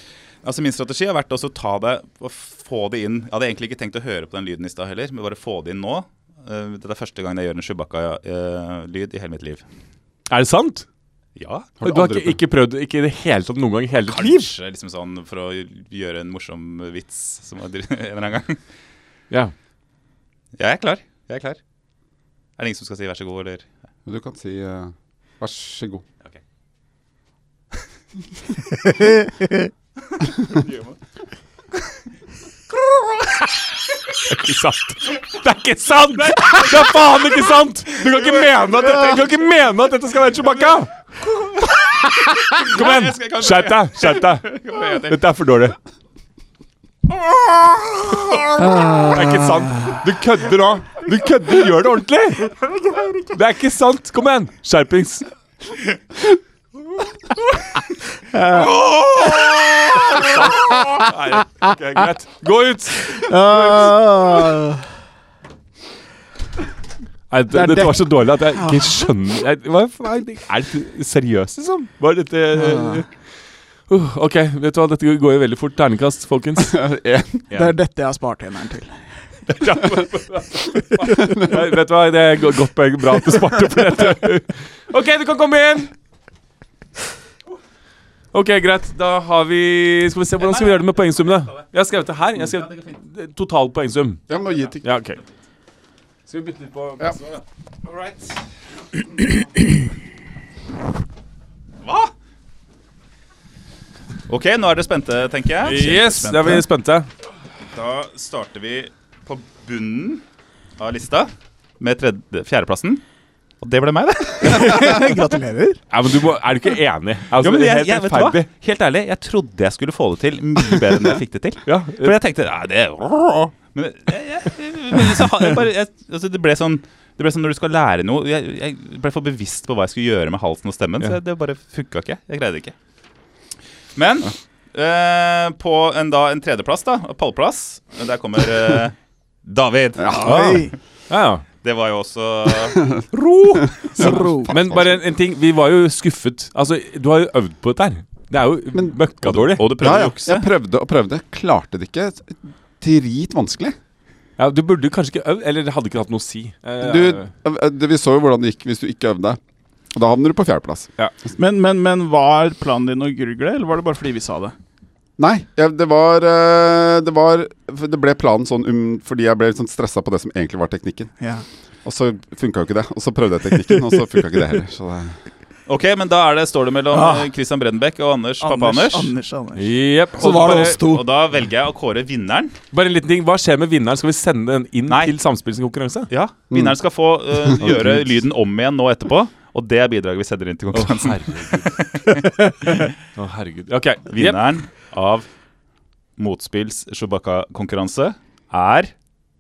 Altså Min strategi har vært også å ta det og få det inn. Jeg hadde egentlig ikke tenkt å høre på den lyden i stad heller, men bare få det inn nå. Eh, Dette er første gang jeg gjør en Chewbacca-lyd i hele mitt liv. Er det sant? Ja, Du har ikke, ikke prøvd ikke i det hele tatt noen gang i hele ditt liv? Kanskje liksom sånn for å gjøre en morsom vits som var en eller annen gang. Ja. Jeg er klar. Jeg er klar. Er det ingen som skal si vær så god, eller? Men Du kan si eh, vær så god. Ikke sant. Det er ikke sant! Det er faen ikke sant! Du kan ikke mene at dette, du kan ikke mene at dette skal være Chewbacca! Kom igjen! Skjerp deg! Skjerp deg! Dette er for dårlig. Det er ikke sant. Du kødder nå. Du kødder. Gjør det ordentlig! Det er ikke sant. Kom igjen. Skjerpings. Nei, ok, greit. Gå ut! Ah. Nei, det, Ah. dette var så dårlig at jeg ikke skjønner jeg, hva, faen- Er det seriøst, liksom? Var dette Ah. uh, OK, vet du hva, dette går jo veldig fort. Ternekast, folkens. En. Det er dette jeg har spart eneren til. Nei, vet du hva, det er go- godt poeng. Bra at du sparte på dette. OK, du kan komme inn! OK, greit. Da har vi Skal vi se, Hvordan skal vi gjøre det med poengsummene? Jeg har skrevet det her. Jeg har skrevet total poengsum. Ja, men gi til Ja, OK. Skal vi bytte litt på Ja. Hva? Ok, nå er dere spente, tenker jeg. Yes, da er vi spente. Da starter vi på bunnen av lista med tredje, fjerdeplassen. Og det ble meg, det. Gratulerer. Ja, men du må, Er du ikke enig? Altså, Ja, men det er jeg, jeg, helt vet du hva? rettferdig. Helt ærlig, jeg trodde jeg skulle få det til mye bedre enn jeg fikk det til. Ja, For jeg tenkte Nei, det Men eh, jeg, jeg, men så har jeg bare, jeg, altså, det ble sånn det ble sånn Når du skal lære noe Jeg, jeg ble for bevisst på hva jeg skulle gjøre med halsen og stemmen. Så Ja. jeg, det bare funka ikke. Jeg greide det ikke. Men eh, på en, da, en tredjeplass, da, pallplass, der kommer eh, David. Ah, Oi. ja, ja. Det var jo også Ro. Men bare en, en ting. Vi var jo skuffet. Altså, du har jo øvd på dette her. Det er jo møkkadårlig. Og du Ja, prøvde å ja. jukse. Jeg prøvde og prøvde. Klarte det ikke. Dritvanskelig. Ja, du burde kanskje ikke øvd, eller det hadde ikke hatt noe å si. Eh, Du, eh, det, vi så jo hvordan det gikk hvis du ikke øvde. Og Da havner du på fjerdeplass. Men, men, men var planen din å gurgle, eller var det bare fordi vi sa det? Nei, jeg, det var eh, Det var for Det ble planen sånn um, fordi jeg ble litt sånn stressa på det som egentlig var teknikken. Ja. Og så funka jo ikke det. Og så prøvde jeg teknikken, og så funka ikke det heller. Så det, Ok, men da er det, står det mellom Ah. eh, Christian Brendenbeck og Anders, pappa Anders. Anders, Anders. Jep. Så Og var det bare, oss to. Og da velger jeg å kåre vinneren. bare en liten ting. Hva skjer med vinneren? Skal vi sende den inn Nei. til Samspillets konkurranse? Ja, Vinneren skal få eh, gjøre Gud. lyden om igjen nå etterpå. Og det er bidraget vi sender inn til Å, konkurransen. herregud. Å, herregud. Ok. Jep. Vinneren av Motspills Chewbacca-konkurranse er